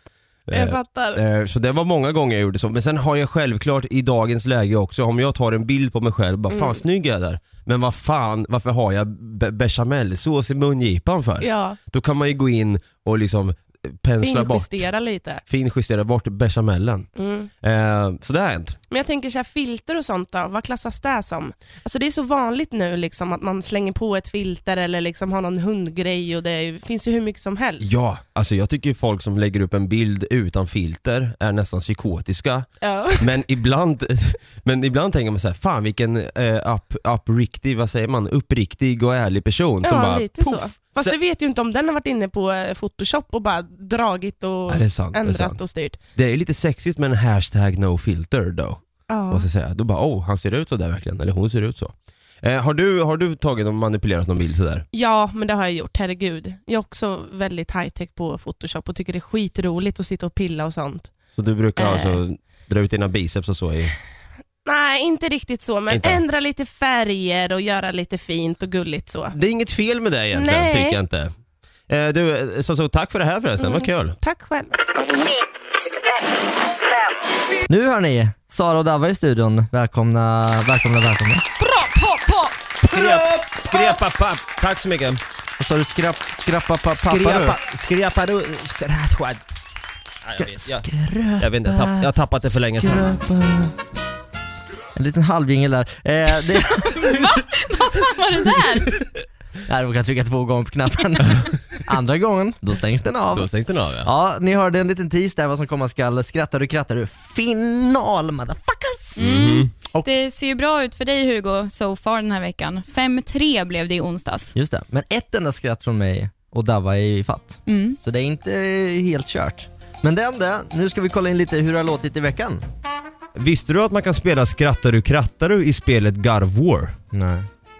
Jag Eh, fattar. Eh, Så det var många gånger jag gjorde så. Men sen har jag självklart i dagens läge också, om jag tar en bild på mig själv, bara fan Mm. snygg jag är där. Men vad fan, varför har jag be- bechamelsås i mungipan för? Ja. Då kan man ju gå in och liksom pensla bort, Finjustera lite. finjustera bort bechamelen. Mm. Eh, så det har hänt. Men jag tänker så här, filter och sånt då, vad klassas det som? Alltså det är så vanligt nu liksom att man slänger på ett filter eller liksom har någon hundgrej och det är, ju- finns ju hur mycket som helst. Ja, alltså jag tycker ju folk som lägger upp en bild utan filter är nästan psykotiska. Ja. Men ibland, men ibland tänker man så här, fan vilken eh, upp, uppriktig, vad säger man, uppriktig och ärlig person som ja, bara lite så. poff. Fast Så- du vet ju inte om den har varit inne på eh, photoshop och bara dragit och Ja, det är sant, det är ändrat sant. och styrt. Det är ju lite sexigt med en hashtag no filter då. Ja. Måste jag säga. Då bara, oh, han ser ut så där verkligen, eller hon ser ut så. Eh, har, du, har du tagit och manipulerat någon bild sådär? Ja, men det har jag gjort, herregud. Jag är också väldigt high-tech på photoshop och tycker det är skitroligt att sitta och pilla och sånt. Så du brukar Eh. alltså dra ut dina biceps och så i... Nej, inte riktigt så, men Inte? ändra lite färger och göra lite fint och gulligt så. Det är inget fel med det egentligen, Nej. tycker jag inte. Eh, du, eh, så, så, tack för det här förresten, vad kul. Tack själv. Nu hör ni, Sara och Dava i studion. Välkomna, välkomna, välkomna. Bra, pop, pop. Skrep, skrepa, papp. Tack så mycket. Vad sa du? Skrap, skrappa, pappa, Skrepa, skrepa du, skratschad. Nej, Jag vet, jag, jag vet inte, jag, tapp, jag har tappat det för länge sedan. En liten halvjingel där. Eh, det... Vad fan var det där? Jag råkade trycka två gånger på knappen. Andra gången, då stängs den av. Då stängs den av ja. Ja, ni hörde en liten tease där vad som komma skall. Skrattar du, krattar du. Final motherfuckers! Det ser ju bra ut för dig Hugo so far den här veckan. 5-3 blev det i onsdags. Just det, men ett enda skratt från mig och Davva är i fatt. Mm. Så det är inte helt kört. Men det om det, nu ska vi kolla in lite hur det har låtit i veckan. Visste du att man kan spela Skrattar du krattar du i spelet God War? Nej.